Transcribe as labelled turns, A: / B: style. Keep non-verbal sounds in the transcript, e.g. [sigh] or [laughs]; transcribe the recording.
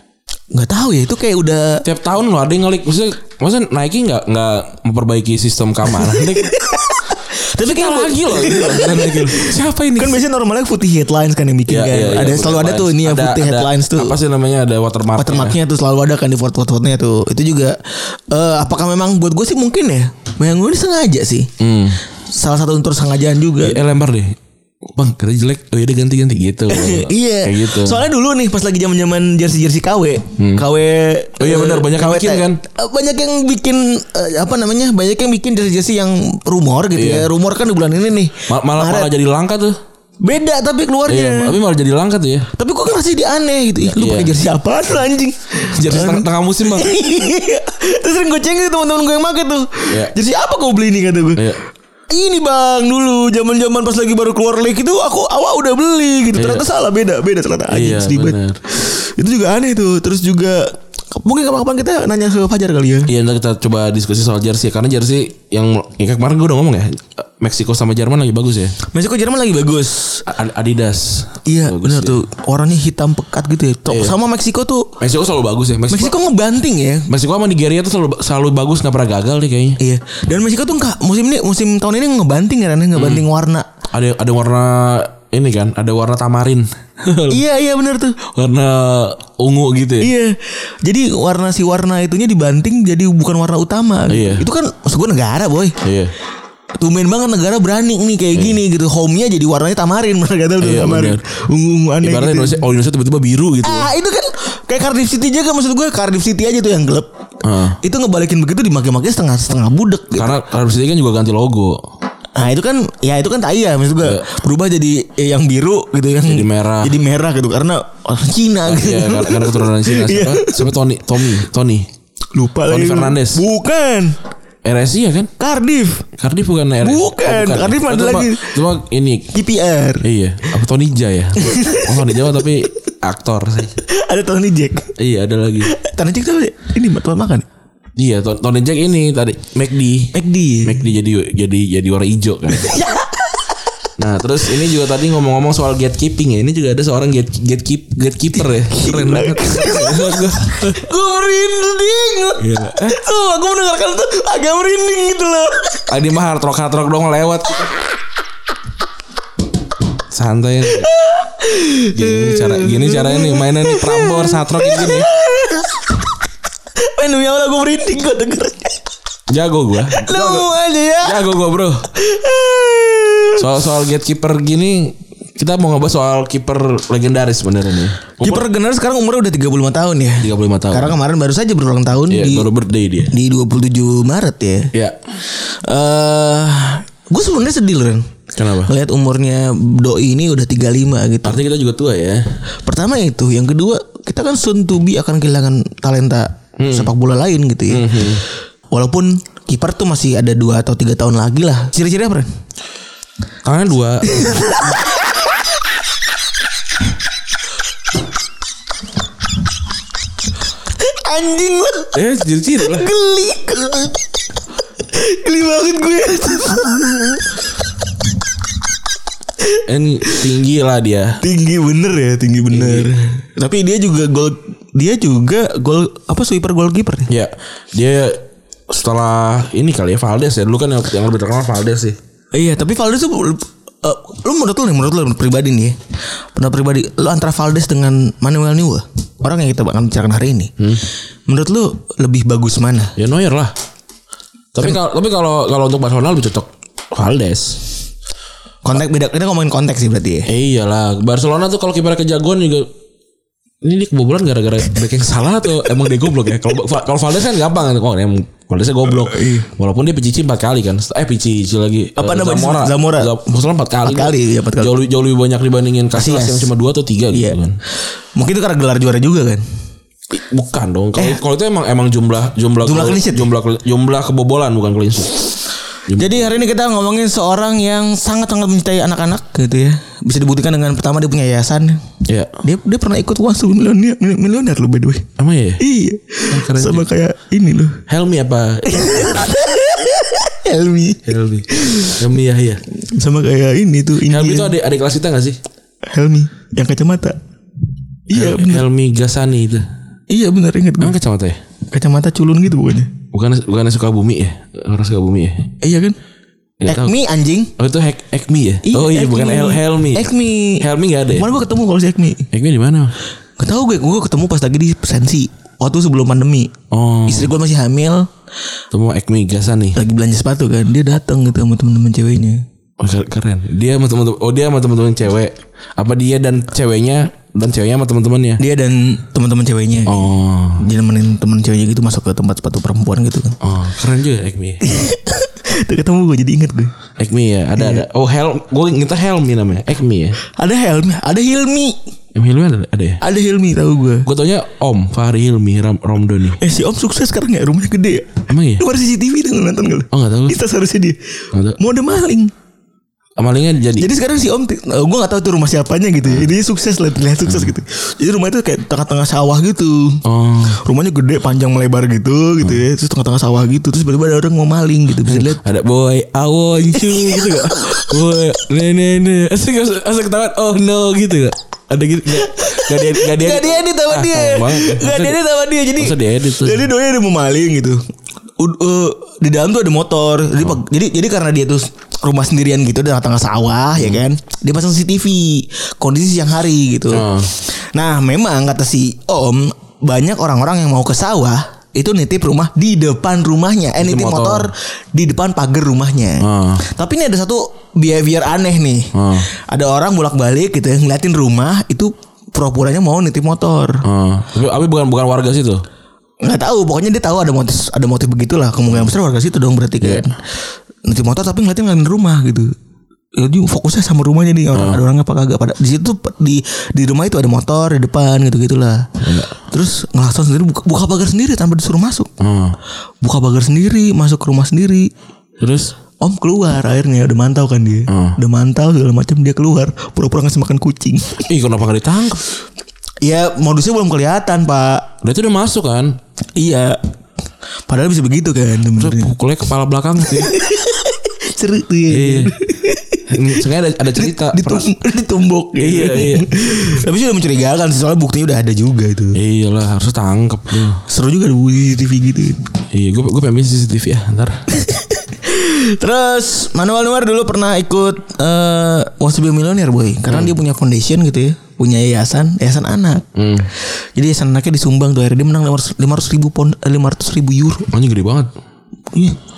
A: nggak tahu ya itu kayak udah
B: Tiap tahun loh ada yang ngelik. Maksudnya, maksudnya Nike nggak nggak memperbaiki sistem
A: [laughs]
B: keamanan.
A: tapi kayak
B: lagi loh. ini loh, keren lagi loh. Siapa ini?
A: kan biasanya normalnya putih headlines kan yang bikin
B: Iya,
A: kan
B: iya, iya,
A: ada
B: putih
A: selalu ada tuh
B: headlines.
A: ini ya
B: Ada-
A: putih
B: ada
A: headlines tuh
B: Apa Iya. sih namanya ada watermark?
A: watermarknya tuh selalu ada kan di foto fotonya tuh itu juga eh, apakah memang buat gue sih mungkin ya yang gue ini sengaja sih
B: Hmm.
A: salah satu unsur sengajaan juga
B: Eh lempar deh. Bang, kira jelek. Oh ya udah ganti-ganti [laughs] gitu.
A: Iya.
B: Kayak gitu.
A: Soalnya dulu nih pas lagi zaman-zaman jersey-jersey KW, KW
B: Oh iya, benar, banyak yang
A: KWT.
B: bikin kan?
A: Eh, Banyak yang bikin eh, apa namanya? Banyak yang bikin jersey-jersey yang rumor gitu
B: Iya.
A: ya. Rumor kan di bulan ini nih.
B: Ma- malah
A: Maret.
B: malah jadi langka tuh.
A: beda tapi
B: Iya,
A: keluarnya.
B: tapi malah jadi langka
A: [laughs]
B: tuh ya.
A: Tapi kok ngerasa dia aneh gitu. Ih, lu
B: Iya.
A: pakai jersey apaan lu anjing? Iya.
B: Jadi
A: [laughs]
B: tengah, tengah musim bang.
A: Terus sering gue cengin teman-teman gue yang make tuh.
B: Iya.
A: Jersey apa kau beli nih kata gue.
B: Iya.
A: Ini bang dulu zaman-zaman pas lagi baru keluar leak itu aku awal udah beli gitu. Ternyata salah beda, beda ternyata anjing
B: Iya,
A: sedih banget.
B: benar.
A: Itu juga aneh tuh. Terus juga mungkin kapan-kapan kita nanya ke Fajar kali ya.
B: Iya ntar kita coba diskusi soal jersey ya, karena jersey yang ya kayak kemarin gue udah ngomong ya Meksiko sama Jerman lagi bagus ya
A: Meksiko Jerman lagi bagus.
B: A- Adidas
A: Iya,
B: Bagus
A: benar
B: ya.
A: tuh. Orangnya hitam pekat gitu ya. Tuh,
B: Iya.
A: Sama Meksiko tuh
B: Meksiko selalu bagus ya Meksiko Meksiko,
A: Meksiko ngebanting ya.
B: sama Nigeria tuh selalu selalu bagus nggak pernah gagal deh kayaknya
A: Iya. Dan Meksiko tuh enggak musim ini musim tahun ini ngebanting ya, Ren, ngebanting warna.
B: ada ada warna ini kan ada warna
A: [laughs]
B: tamarin
A: iya, iya benar tuh.
B: warna ungu gitu ya
A: Iya. Jadi warna si warna itunya dibanting jadi bukan warna utama.
B: Iya.
A: Itu kan maksud gue negara, boy.
B: iya
A: Tumben banget negara berani nih kayak gini gitu. Home-nya jadi warnanya tamarin, [laughs] bener kata lu,
B: Iya,
A: tamarin.
B: bener.
A: Ungu-ungu aneh.
B: ibaratnya
A: gitu.
B: Indonesia oh Indonesia tiba-tiba biru gitu
A: Ah itu kan kayak Cardiff City aja kan maksud gue Cardiff City aja tuh yang gelap.
B: Ah.
A: Itu ngebalikin begitu dimaki-maki setengah setengah budek. Gitu.
B: karena harus kan juga ganti logo
A: Nah itu kan ya itu kan tai ya maksud gue berubah jadi eh, yang biru gitu yang
B: Iya. Jadi merah.
A: Jadi merah gitu karena orang Cina [laughs] gitu.
B: Iya karena, karena keturunan Cina
A: Iya.
B: siapa siapa Tony Tommy Tony
A: Lupa
B: Tony
A: lagi.
B: Fernandes.
A: Bukan.
B: RSI ya kan
A: Cardiff.
B: Cardiff bukan RSI
A: Bukan,
B: Oh,
A: Cardiff
B: Oh,
A: ada
B: itu mah-
A: lagi.
B: itu mah ini
A: KPR.
B: Iya, apa Tony Jaa ya? Oh, Tony Jaa tapi aktor sih.
A: [laughs] Ada Tony Jack.
B: Iya, ada lagi.
A: Tony Jack tuh ya? ini tempat makan.
B: Iya, Ton- Tony Jaa ini tadi McD.
A: McD.
B: McD jadi jadi jadi warna hijau kan. Nah, terus ini juga tadi ngomong-ngomong soal gatekeeping ya. Ini juga ada seorang gate gatekeep gatekeeper ya. Keren
A: [laughs]
B: banget.
A: Gue merinding.
B: Gila. Eh,
A: Tuh, aku mendengarkan tuh agak merinding gitu loh.
B: Tadi mah hard rock hard rock dong lewat. Santai. Gini cara gini caranya nih mainan nih prambor satrok gini.
A: Men Eh, demi Allah gue merinding gue denger.
B: Iya Jago gua.
A: Lu aja ya.
B: Jago gua, Bro. Iya. soal soal gatekeeper gini kita mau ngebahas soal kiper legendaris beneran nih. Umur
A: Kiper Genar sekarang umurnya udah 35 tahun ya.
B: 35 tahun.
A: Karena kemarin baru saja berulang tahun
B: Iya,
A: di
B: baru birthday dia.
A: di 27 Maret ya. Eh,
B: Iya.
A: gue sebenarnya sedih loh Ren.
B: Kenapa?
A: Ngeliat umurnya doi ini udah 35 gitu.
B: Artinya kita juga tua ya.
A: Pertama itu, yang kedua kita kan soon to be akan kehilangan talenta sepak bola lain gitu ya. Walaupun kiper tuh masih ada dua atau tiga tahun lagi lah. Ciri-ciri apa? Ren?
B: Tangannya dua.
A: Anjing lu
B: [laughs] Eh jadi tidak lah.
A: Geli Geli banget gue
B: Eh, Ini tinggi lah dia.
A: [laughs] Tinggi bener ya Tinggi bener Tapi dia juga gol Dia juga gol Apa sweeper goalkeeper ya?
B: Ya dia setelah ini kali ya Valdes ya dulu kan yang, yang lebih terkenal Valdes sih.
A: Iya tapi Valdes tuh eh, Lu menurut lu nih Menurut lu pribadi nih ya Menurut pribadi Lu antara Valdes dengan Manuel Neuer Orang yang kita bakal bicarakan hari ini Menurut lu Lebih bagus mana?
B: Ya Neuer lah. Kan- Tapi kalau tapi kalau kalau untuk Barcelona lebih cocok Valdes.
A: Kontak beda Kita ngomongin konteks sih berarti ya
B: Eh iyalah Barcelona tuh kalau kiper kejagoan juga ini dia kebobolan gara-gara back yang salah [laughs] atau emang dia goblok ya? Kalau kalau Valdes kan gampang kan, oh, emang Valdesnya goblok. Walaupun dia pici empat kali kan, eh pici lagi.
A: Apa
B: Eh,
A: namanya? Zamora.
B: Zam- Maksudnya empat kali. kan?
A: Empat kali, iya, empat kali.
B: Jauh, lebih- jauh lebih banyak dibandingin Casillas
A: Casillas.
B: yang cuma dua atau tiga gitu
A: Iya
B: kan.
A: Mungkin itu karena gelar juara juga kan
B: Bukan dong. Kalau kalau itu emang emang jumlah jumlah
A: Eh. Jumlah
B: gol-
A: clean sheet.
B: jumlah jumlah kebobolan bukan clean sheet.
A: Jadi hari ini kita ngomongin seorang yang sangat sangat mencintai anak-anak gitu ya. Bisa dibuktikan dengan pertama dia punya yayasan.
B: Ya.
A: Dia dia pernah ikut uang sebelum milioner milioner loh by the way.
B: Emang ya?
A: Iya.
B: keren
A: Sama kayak ini loh.
B: Helmi apa?
A: Iya. Helmi.
B: Helmi. Helmi ya iya.
A: Sama kayak ini tuh ini.
B: Helmi itu
A: yang-
B: adik adik kelas kita gak sih?
A: Helmi yang kacamata. Iya, bener.
B: Helmi Gasani itu.
A: iya benar ingat gue.
B: Emang kacamata ya?
A: Kacamata culun gitu pokoknya.
B: Bukan bukan Sukabumi ya? Orang Sukabumi ya?
A: Iya kan?
B: Nggak tahu.
A: Ekmi anjing.
B: Oh itu Hek Ekmi ya? oh iya
A: Ekmi.
B: bukan Hel Helmi.
A: Ekmi.
B: Helmi gak ada ya?
A: Mana gue ketemu kalau si Ekmi.
B: Ekmi di mana?
A: Gak tau gue, gue ketemu pas lagi di pensi Waktu sebelum pandemi
B: Oh,
A: Istri gue masih hamil
B: temu Ekmi Gasani.
A: Lagi belanja sepatu kan Dia datang gitu sama temen-temen ceweknya
B: Oh, ker- keren. Dia sama teman-teman. Oh, dia sama teman-teman cewek. Apa dia dan ceweknya dan ceweknya sama teman-temannya?
A: Dia dan temen-temen ceweknya
B: Oh.
A: Dia nemenin temen ceweknya gitu masuk ke tempat sepatu perempuan gitu kan [laughs]
B: Oh, keren juga Ekmi.
A: Tuh ketemu gue jadi inget gue
B: Ekmi ya, ada ada. Oh, Hel gue nginta Helmi namanya. Ekmi ya.
A: Ada Helmi Ada Hilmi
B: Em Helmi ada, ada ya?
A: Ada Hilmi tahu gue
B: Gue taunya Om Fahri Hilmi Ram Romdoni.
A: Eh si om sukses sekarang ya Rumahnya gede ya
B: Emang iya?
A: Lu baru CCTV tuh nonton gak lu?
B: Oh, nggak tahu.
A: Kita seharusnya dia
B: Nggak tahu.
A: Mode maling
B: Amalinnya jadi
A: Jadi sekarang si Om, eh, gue gak tahu tuh rumah siapanya gitu. ya. Ini sukses lah, terlihat sukses gitu. Jadi rumah itu kayak tengah-tengah sawah gitu.
B: Oh.
A: Rumahnya gede, panjang melebar gitu, gitu ya. Terus tengah-tengah sawah gitu. Terus tiba-tiba ada orang mau maling gitu. Bisa dilihat.
B: Ada boy I want you gitu gak? Boy ne ne ne. Asik asik- asik ketahuan oh no gitu gak? Ada gitu gak? Gak dia gak dia.
A: Gak diedit sama
B: Ah,
A: dia.
B: tahu banget.
A: Gak
B: Masa-
A: diedit sama dia. Jadi
B: Masa diedit tuh?
A: jadi doya ada mau maling gitu. Ud- eh, di dalam tuh ada motor.
B: Oh.
A: Jadi, pag- jadi jadi karena dia tuh rumah sendirian gitu di tengah-tengah sawah ya kan. Dia pasang CCTV kondisi siang hari gitu.
B: Oh.
A: Nah, memang kata si Om banyak orang-orang yang mau ke sawah itu nitip rumah di depan rumahnya, eh nitip motor.
B: motor.
A: di depan pagar rumahnya.
B: Oh.
A: Tapi ini ada satu behavior aneh nih.
B: Oh.
A: Ada orang bolak-balik gitu ya, ngeliatin rumah itu pura-puranya mau nitip motor.
B: Oh. Tapi tapi bukan bukan warga situ.
A: nggak tahu pokoknya dia tahu ada motif ada motif begitulah kemungkinan besar warga situ dong berarti kan nanti motor tapi ngeliatin ngeliatin rumah gitu jadi fokusnya sama rumahnya nih orang ada orang apa kagak pada di situ pe- di di rumah itu ada motor di depan gitu gitulah terus ngelakson sendiri buka, buka pagar sendiri tanpa disuruh masuk
B: Oh.
A: buka pagar sendiri masuk ke rumah sendiri
B: Terus
A: Om keluar akhirnya udah mantau kan dia
B: Hmm.
A: udah mantau segala macam dia keluar pura-pura ngasih makan kucing
B: ih kenapa gak ditangkap?
A: ya modusnya belum kelihatan pak
B: Dia tuh udah masuk kan?
A: iya padahal bisa begitu kan
B: Terus
A: sebenarnya
B: pukulnya kepala belakang
A: [laughs]
B: sih.
A: seru tuh ya.
B: Iya. Sengaja ada, ada cerita.
A: Ditum- [laughs] ditumbuk
B: Iya, iya.
A: tapi sih udah mencurigakan sih, soalnya buktinya udah ada juga itu
B: Iya lah harus tangkep tuh.
A: seru juga ada bukti TV gitu
B: Iya, gue gue pengen bikin CCTV ya ntar.
A: terus Manuel Nuar dulu pernah ikut eh Wants to be a Millionaire boy karena dia punya foundation gitu ya punya yayasan yayasan anak
B: Hmm.
A: jadi yayasan anaknya disumbang tuh akhirnya dia menang 500 ribu pon 500 ribu euro
B: Anjing gede banget.
A: iya